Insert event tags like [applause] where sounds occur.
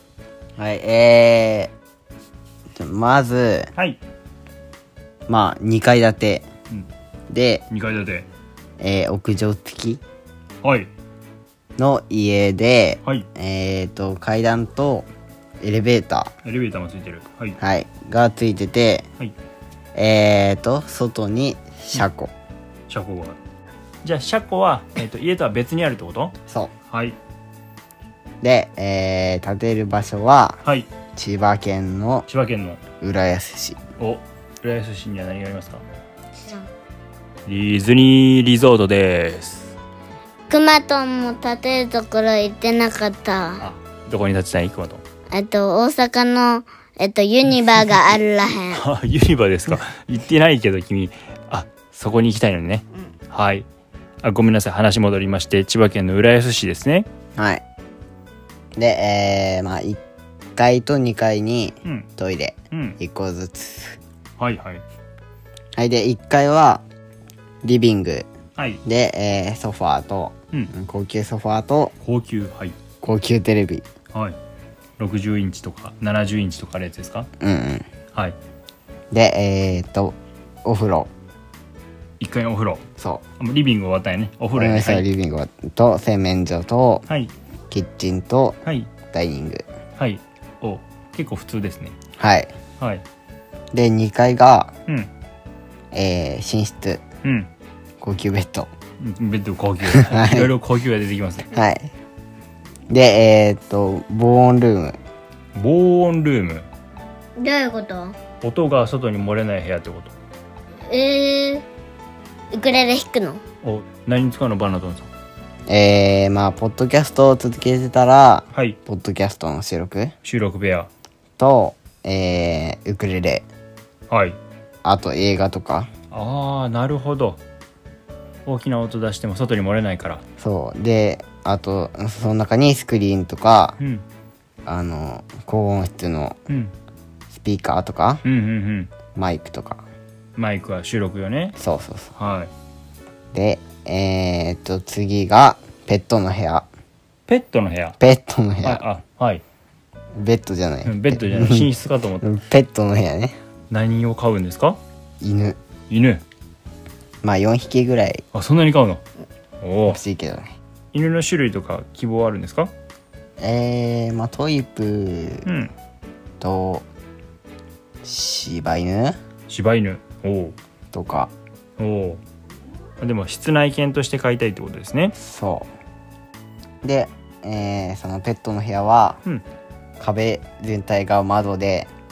はい、えーじゃあまずうはいまあ2階建て、うんで、 2階建てえー屋上付きはいの家で、はいえー、と階段とエレベータエレベーターもついてるはいー、はい、がついててはいえー、と外に車庫、車庫がじゃあ車庫は、えー、と家とは別にあるってことそはいうで、えー、建てる場所ははい千葉県の千葉県の浦安市お浦安市には何がありますか知らんディズニーリゾートですくまとんも建てるところ行ってなかったわ。あどこに立ちたい熊と [laughs] えっと、大阪の、えっと、ユニバーがあるら [laughs] へん。あユニバです [laughs] か行ってないけど君あそこに行きたいのね、はいあごめんなさい話戻りまして千葉県の浦安市ですねはいで、えー、まあ1階と2階にうんトイレうん1個ずつはいはいはいで1階はリビングはいで、えーソファーとうん高級ソファーと高級はい高級テレビはい60インチとか70インチとかあるやつですかうんうんはいでえー、とお風呂一回お風呂そあもうリビング終わったよねおう風呂やねそうリビングと洗面所とはいキッチンとはいダイニングはいお結構普通ですねはいはいで2階が、うんえー寝室うん高級ベッド [laughs] うんベッド高級、はいい、ろいろ高級が出てきますねはいでえー、と防音ルーム防音ルームどういうこと音が外に漏れない部屋ってこえー、ウクレレ弾くのとお何に使うのバナトンさんえー、まあ、ポッドキャストを続けてたら、はいポッドキャストの収録収録部屋と、えー、ウクレレ、はいあと映画とか、ああなるほど大きな音出しても外に漏れないからそう。で、あと、その中にスクリーンとか、うんあの、高音質のうんスピーカーとか、うんうんうんマイクとか。マイクは収録よねそうそうそはい。う。で、えー、っと、次が、ペットの部屋。ペットの部屋。ペットの部屋。あ、あはい。ベッドじゃない。ベッドじゃない、寝室かと思った。ペットの部屋ね。何を飼うんですか犬。犬。まあ、4匹ぐらいあ、そんなに飼うのおお欲。しいけどね。犬の種類とか希望あるんですかえー、まあ、トイプうん。と、柴犬柴犬。おお。とか、おお。でも、室内犬として飼いたいってことですね。そう。で、えー、そのペットの部屋は、うん。壁全体が窓で、